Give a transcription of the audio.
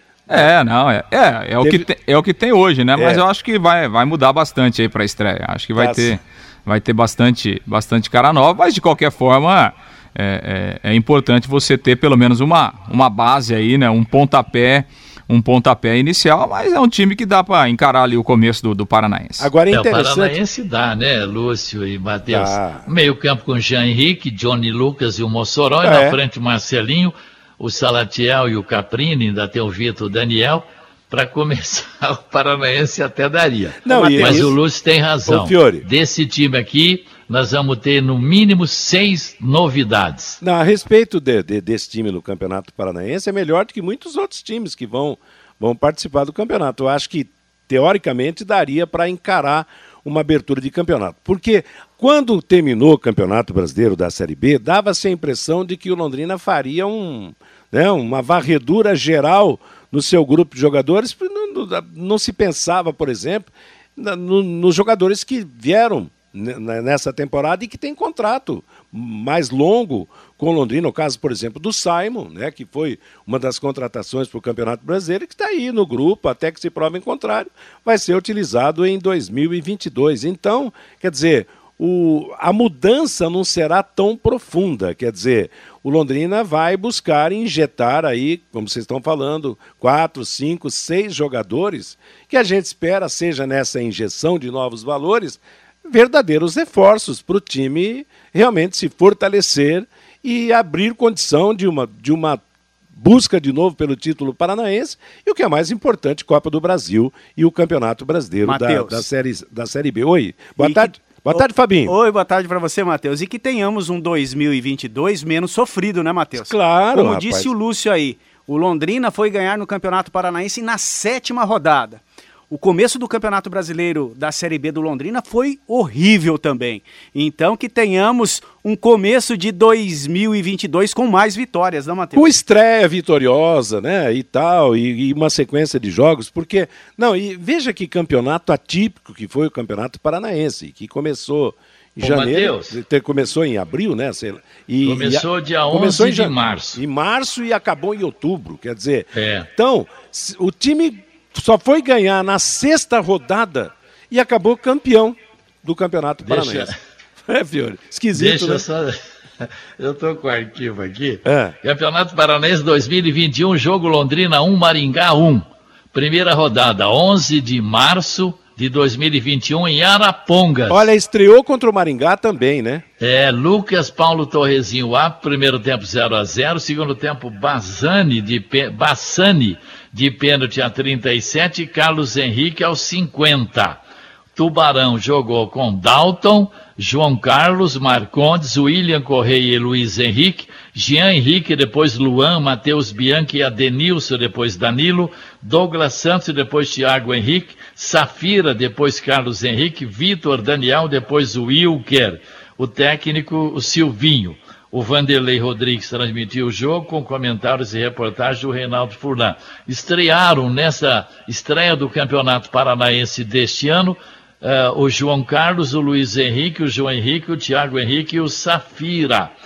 É, não, é, é, é, o, que tem, é o que tem hoje, né? Mas é. eu acho que vai, vai mudar bastante aí para a estreia. Acho que vai Nossa. ter, vai ter bastante, bastante cara nova, mas de qualquer forma é, é, é, importante você ter pelo menos uma, uma base aí, né? Um pontapé um pontapé inicial, mas é um time que dá para encarar ali o começo do, do Paranaense. Agora é interessante. É, o Paranaense dá, né, Lúcio e Matheus? Meio campo com Jean Henrique, Johnny Lucas e o Mossoró, é. e na frente o Marcelinho, o Salatiel e o Caprini, ainda tem o Vitor Daniel para começar o Paranaense até daria. Não, Mas isso... o Lúcio tem razão. Desse time aqui, nós vamos ter no mínimo seis novidades. Não, a respeito de, de, desse time no Campeonato Paranaense, é melhor do que muitos outros times que vão, vão participar do campeonato. Eu acho que, teoricamente, daria para encarar uma abertura de campeonato. Porque quando terminou o Campeonato Brasileiro da Série B, dava-se a impressão de que o Londrina faria um, né, uma varredura geral no seu grupo de jogadores. Não, não, não se pensava, por exemplo, no, nos jogadores que vieram nessa temporada e que tem contrato mais longo com Londrina, o caso, por exemplo, do Simon, né, que foi uma das contratações para o Campeonato Brasileiro, que está aí no grupo, até que se prove em contrário, vai ser utilizado em 2022. Então, quer dizer, o, a mudança não será tão profunda, quer dizer, o Londrina vai buscar injetar aí, como vocês estão falando, quatro, cinco, seis jogadores, que a gente espera seja nessa injeção de novos valores, verdadeiros reforços para o time realmente se fortalecer e abrir condição de uma, de uma busca de novo pelo título paranaense e o que é mais importante, Copa do Brasil e o Campeonato Brasileiro da, da, série, da Série B. Oi, boa e tarde. Que... Boa tarde, Fabinho. Oi, boa tarde para você, Matheus. E que tenhamos um 2022 menos sofrido, né, Matheus? Claro. Como rapaz. disse o Lúcio aí, o Londrina foi ganhar no Campeonato Paranaense na sétima rodada. O começo do Campeonato Brasileiro da Série B do Londrina foi horrível também. Então que tenhamos um começo de 2022 com mais vitórias, não, Matheus? Com estreia vitoriosa, né, e tal, e, e, uma sequência de jogos, porque não, e veja que campeonato atípico que foi o Campeonato Paranaense, que começou em Ô, janeiro, Mateus, começou em abril, né? Sei lá, e, começou e, dia 11 começou de março. Em março e acabou em outubro, quer dizer. É. Então, o time só foi ganhar na sexta rodada e acabou campeão do Campeonato Deixa... Paranaense. É, Fiore? Esquisito, Deixa né? só... Eu estou com o arquivo aqui. É. Campeonato Paranaense 2021, jogo Londrina 1, Maringá 1. Primeira rodada, 11 de março de 2021 em Arapongas. Olha, estreou contra o Maringá também, né? É, Lucas Paulo Torrezinho A, primeiro tempo 0 a 0 segundo tempo Bassani de, Bassani de pênalti a 37 e Carlos Henrique aos 50. Tubarão jogou com Dalton, João Carlos, Marcondes, William Correia e Luiz Henrique, Jean Henrique, depois Luan, Matheus Bianchi e Adenilson, depois Danilo, Douglas Santos, depois Thiago Henrique, Safira, depois Carlos Henrique, Vitor Daniel, depois Wilker, o técnico o Silvinho. O Vanderlei Rodrigues transmitiu o jogo com comentários e reportagens do Reinaldo Furlan. Estrearam nessa estreia do Campeonato Paranaense deste ano uh, o João Carlos, o Luiz Henrique, o João Henrique, o Tiago Henrique e o Safira.